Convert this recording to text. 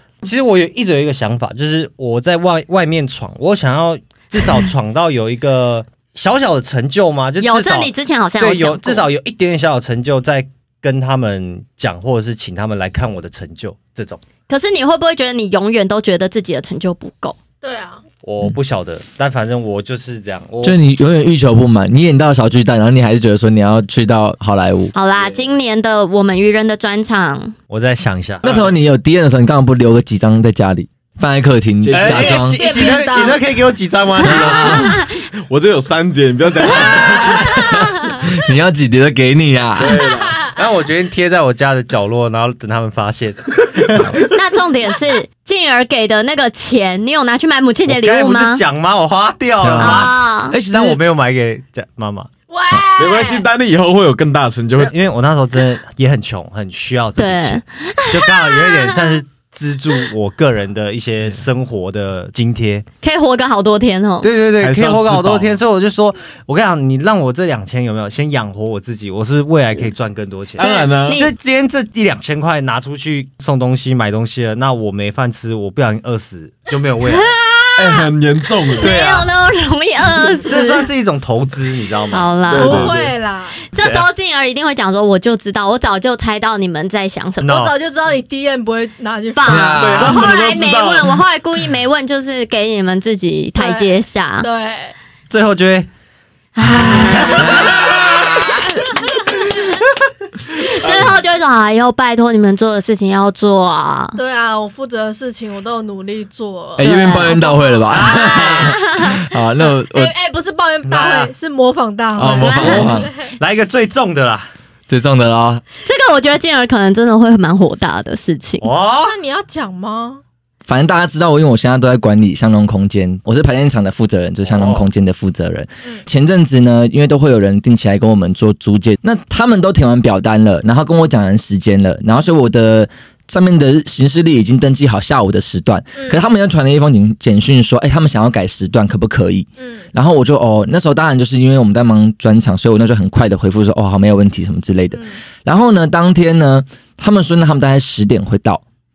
其实我有一直有一个想法，就是我在外外面闯，我想要至少闯到有一个小小的成就嘛，就有至这少你之前好像对讲有过至少有一点点小小成就，再跟他们讲，或者是请他们来看我的成就这种。可是你会不会觉得你永远都觉得自己的成就不够？对啊，我不晓得，但反正我就是这样。我就是你永远欲求不满，你演到小巨蛋，然后你还是觉得说你要去到好莱坞。好啦，今年的我们愚人的专场，我再想一下，那时候你有 D N 的时候，你干嘛不留个几张在家里，放在客厅哎假哎装 喜？喜乐喜乐可以给我几 张吗？喜乐我这有三点，你不要讲。你要几叠的给你啊？然后我决定贴在我家的角落，然后等他们发 现。那重点是静儿给的那个钱，你有拿去买母亲节我礼刚才物不吗是？讲吗？我花掉了吗？啊哎，其实但我没有买给家妈妈，喂，没关系，丹尼以后会有更大的成就。因为我那时候真的也很穷，很需要这笔对钱，，就刚好有一点算是资助我个人的一些生活的津贴。可以活个好多天哦。对对对，还可是以要活个好多吃天，所以我就说，我跟你讲，你让我这两千有没有先养活我自己？我是未来可以赚更多钱当。然呢你啊所以今天这一两千块拿出去送东西、买东西了，那我没饭吃，我不小心饿死就没有 未来。哎，很严重哎。没有那么容易饿啊这算死。是一种投资，你知道吗？好对对啦，对不会啦，这时候静儿一定会讲说，我就知道，我早就猜到你们在想什么。 No 我早就知道你 DM 不会拿去放，放，对我啊后来他什么都没知道问，我后来故意没问，就是给你们自己台阶下。对，最后就 会最后就会说，哎呦，拜托你们做的事情要做啊。对啊，我负责的事情我都有努力做。哎，又变抱怨大会了吧？啊 好，那我哎我哎，不是抱怨大来会，啊是模仿大啊，会。模仿模仿 来一个最重的啦！最重的啦。这个我觉得静儿可能真的会蛮火大的事情。哦，那你要讲吗？反正大家知道我，因为我现在都在管理香农空间，我是排练场的负责人，就是香农空间的负责人。前阵子呢，因为都会有人定期来跟我们做租借，那他们都填完表单了，然后跟我讲完时间了，然后所以我的。上面的行事历已经登记好下午的时段，可是他们又传了一封简简讯说，哎、他们想要改时段，可不可以？嗯，然后我就哦，那时候当然就是因为我们在忙专场，所以我那时候很快的回复说哦好没有问题什么之类的。嗯然后呢，当天呢，他们说呢他们大概十点会到。